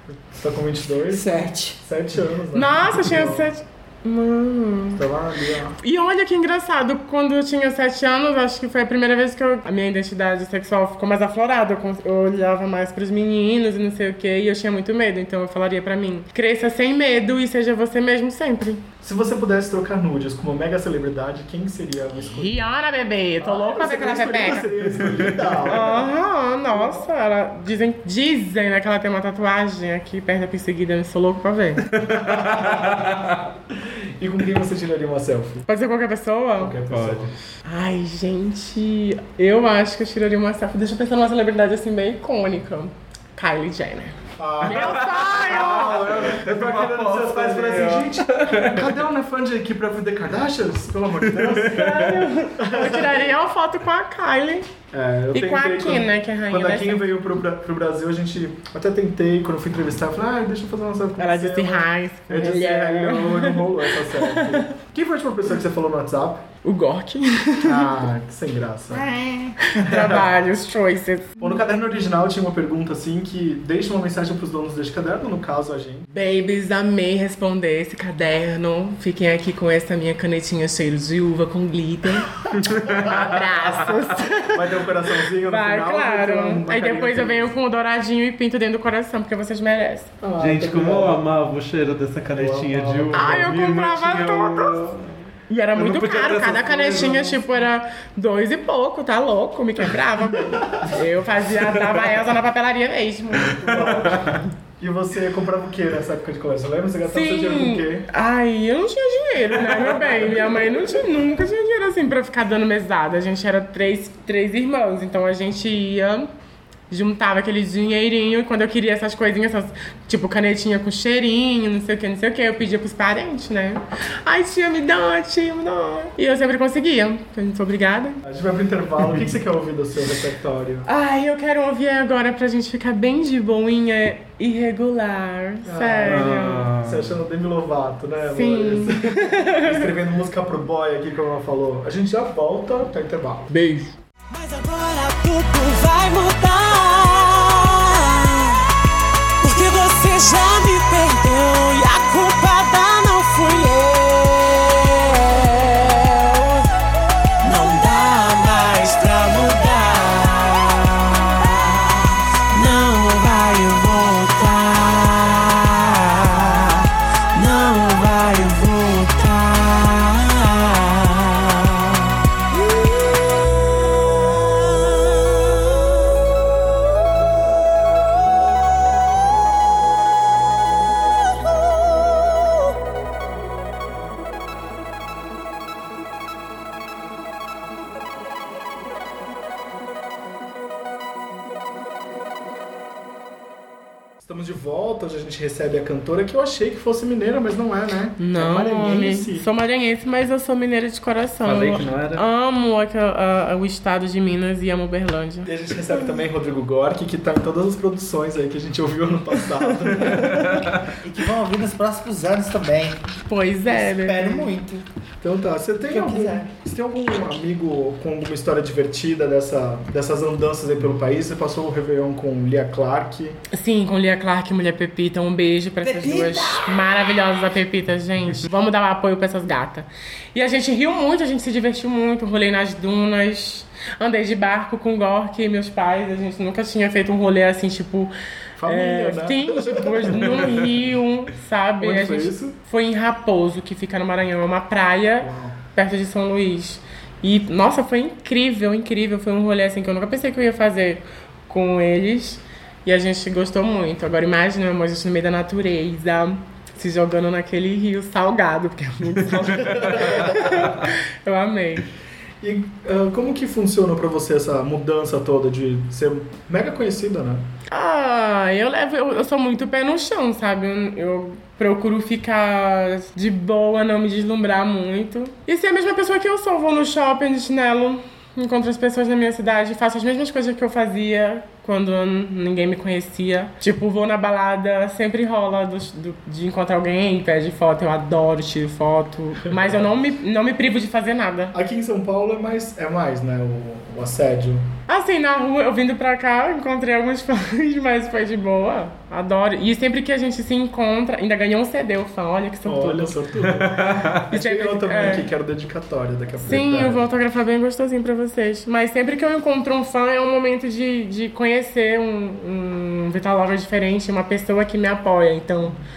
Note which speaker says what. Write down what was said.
Speaker 1: Você tá com 22,
Speaker 2: Sete.
Speaker 1: 7 anos, né?
Speaker 3: Nossa, eu tinha
Speaker 1: Então,
Speaker 3: 7. Mano.
Speaker 1: Tá lá, ali, ó.
Speaker 3: E olha que engraçado, quando eu tinha 7 anos, acho que foi a primeira vez que eu- a minha identidade sexual ficou mais aflorada. Eu, cons- eu olhava mais pros meninos e não sei o que, e eu tinha muito medo. Então eu falaria pra mim: cresça sem medo e seja você mesmo sempre.
Speaker 1: Se você pudesse trocar nudes com uma mega celebridade, quem seria a escolha?
Speaker 3: Rihanna, bebê,
Speaker 1: Ah,
Speaker 3: tô louca pra ver aquela
Speaker 1: é
Speaker 3: pepeca.
Speaker 1: Seria a Então, escolhida.
Speaker 3: Aham, nossa, ela, dizem, dizem né, que ela tem uma tatuagem aqui perto da perseguida, eu sou louco pra ver.
Speaker 1: E com quem você tiraria uma selfie?
Speaker 3: Pode ser qualquer pessoa?
Speaker 1: Qualquer pessoa.
Speaker 4: Pode.
Speaker 3: Ai, gente, eu acho que eu tiraria uma selfie. Deixa eu pensar numa celebridade assim bem icônica. Kylie Jenner.
Speaker 1: Ah,
Speaker 3: Meu sonho!
Speaker 1: eu tô aqui olhando seus pais e falando assim, gente, cadê o Nefand aqui pra ver The Kardashians? Pelo amor de Deus.
Speaker 3: Eu tiraria uma foto com a Kylie.
Speaker 1: É, eu
Speaker 3: E com a
Speaker 1: tentei
Speaker 3: Kim,
Speaker 1: quando-
Speaker 3: né, que é a rainha
Speaker 1: Quando a
Speaker 3: da
Speaker 1: Kim
Speaker 3: selfie.
Speaker 1: veio pro, Bra- pro Brasil, a gente até tentei, quando eu fui entrevistar, eu falei, ah, deixa eu fazer uma selfie com
Speaker 3: Ela
Speaker 1: você,
Speaker 3: disse
Speaker 1: mas-
Speaker 3: hi.
Speaker 1: né? Eu disse, "É, não, não rolou essa selfie. Quem foi a última pessoa que você falou no WhatsApp?
Speaker 3: O Gork.
Speaker 1: Ah, que sem graça.
Speaker 3: Trabalhos, choices.
Speaker 1: Bom, no caderno original tinha uma pergunta assim que deixa uma mensagem pros donos deste caderno, no caso a gente.
Speaker 3: Babies, amei responder esse caderno. Fiquem aqui com essa minha canetinha cheiro de uva com glitter. Abraços.
Speaker 1: Vai ter um coraçãozinho no
Speaker 3: Vai,
Speaker 1: final.
Speaker 3: claro.
Speaker 1: uma
Speaker 3: Aí
Speaker 1: carinha
Speaker 3: depois eu
Speaker 1: feliz.
Speaker 3: venho com o douradinho e pinto dentro do coração, porque vocês merecem.
Speaker 1: Ah,
Speaker 4: Gente,
Speaker 1: tá
Speaker 4: como eu
Speaker 1: legal.
Speaker 4: amava o cheiro dessa canetinha de uva.
Speaker 3: Ai, eu
Speaker 4: Minha irmã
Speaker 3: comprava
Speaker 4: tinha
Speaker 3: todas. E era
Speaker 4: Eu não
Speaker 3: muito
Speaker 4: podia
Speaker 3: caro,
Speaker 4: ter essas
Speaker 3: cada canetinha,
Speaker 4: coisas, não.
Speaker 3: tipo, era dois e pouco, tá louco, me quebrava. eu fazia, dava Elsa na papelaria mesmo.
Speaker 1: E você comprava o que nessa época de colégio? Lembra? Então, Você gastava seu dinheiro com o
Speaker 3: Sim.
Speaker 1: quê?
Speaker 3: Ai, eu não tinha dinheiro, né, meu bem? Minha mãe não tinha, nunca tinha dinheiro assim pra ficar dando mesada. A gente era três, três irmãos, então a gente ia. Juntava aquele dinheirinho e quando eu queria essas coisinhas, essas, tipo canetinha com cheirinho, não sei o que, não sei o que, eu pedia pros parentes, né? Ai, tia, me dá, tia, me dá. E eu sempre conseguia, eu não sou obrigada.
Speaker 1: A gente vai pro intervalo. O que que você quer ouvir do seu repertório?
Speaker 3: Ai, eu quero ouvir agora pra gente ficar bem de boinha irregular, sério.
Speaker 4: Ah.
Speaker 1: Você achando Demi Lovato, né, amor?
Speaker 3: Sim.
Speaker 1: Escrevendo música pro boy aqui, como ela falou. A gente já volta, tá intervalo.
Speaker 3: Beijo.
Speaker 5: Mas agora tudo vai mudar. Porque você já me perdeu e a culpada não fui eu. Não dá mais pra mudar. Não vai voltar. Não vai voltar.
Speaker 1: Estamos de volta, hoje a gente recebe a cantora que eu achei que fosse mineira, mas não é, né?
Speaker 3: Não,
Speaker 1: é
Speaker 3: homem.
Speaker 1: maranhense.
Speaker 3: Sou maranhense, mas eu sou mineira de coração.
Speaker 4: Falei
Speaker 3: Eu
Speaker 4: que não era.
Speaker 3: Amo a- a- a- o estado de Minas e amo Uberlândia.
Speaker 1: E a gente recebe também Rodrigo Gork, que tá em todas as produções aí que a gente ouviu ano passado.
Speaker 2: E que vão ouvir nos próximos anos também.
Speaker 3: Pois é,
Speaker 2: Espero
Speaker 3: bebê.
Speaker 2: muito.
Speaker 1: então tá, você tem
Speaker 2: Que eu
Speaker 1: algum...
Speaker 2: quiser.
Speaker 1: Você Você tem algum amigo com alguma história divertida dessa, dessas andanças aí pelo país? Você passou o Réveillon com Lia Clark.
Speaker 3: Sim, com Lia Clark e Mulher Pepita. Um beijo pra essas
Speaker 2: Pepita!
Speaker 3: duas maravilhosas da Pepita, gente. Vamos dar um apoio pra essas gatas. E a gente riu muito, a gente se divertiu muito. Rolei nas dunas. Andei de barco com Gork e meus pais. A gente nunca tinha feito um rolê assim, tipo...
Speaker 1: Família,
Speaker 3: é,
Speaker 1: né?
Speaker 3: Sim, tipo, no rio, sabe?
Speaker 1: Onde
Speaker 3: a
Speaker 1: foi
Speaker 3: gente
Speaker 1: isso?
Speaker 3: foi em Raposo, que fica no Maranhão. É uma praia perto de São Luís. E, nossa, foi incrível, incrível. Foi um rolê assim que eu nunca pensei que eu ia fazer com eles. E a gente gostou muito. Agora imagina, meu amor, a gente no meio da natureza, se jogando naquele rio salgado, porque é muito salgado. eu amei.
Speaker 1: E ah, como que funcionou pra você essa mudança toda de ser mega conhecida, né?
Speaker 3: Ah, eu levo, eu, eu sou muito pé no chão, sabe? Eu, eu procuro ficar de boa, não me deslumbrar muito. E ser a mesma pessoa que eu sou, vou no shopping de chinelo, encontro as pessoas na minha cidade, faço as mesmas coisas que eu fazia quando n- ninguém me conhecia. Tipo, vou na balada, sempre rola dos- do- de encontrar alguém, pede foto, eu adoro tirar foto. Mas eu não me, não me privo de fazer nada.
Speaker 1: Aqui em São Paulo é mais, é mais né? O, o assédio.
Speaker 3: Assim, na rua, eu vindo pra cá, eu encontrei alguns fãs, mas foi de boa. Adoro. E sempre que a gente se encontra, ainda ganhei um CD, o fã. Olha que
Speaker 1: Olha,
Speaker 3: sortudo.
Speaker 1: sortudo.
Speaker 3: E
Speaker 1: E tem
Speaker 3: sempre-
Speaker 1: eu também
Speaker 3: é.
Speaker 1: aqui, quero dedicatória daqui a pouco.
Speaker 3: Sim,
Speaker 1: né?
Speaker 3: eu vou autografar bem gostosinho pra vocês. Mas sempre que eu encontro um fã, é um momento de, de conhecer um, um Vital Lover diferente, uma pessoa que me apoia. Então,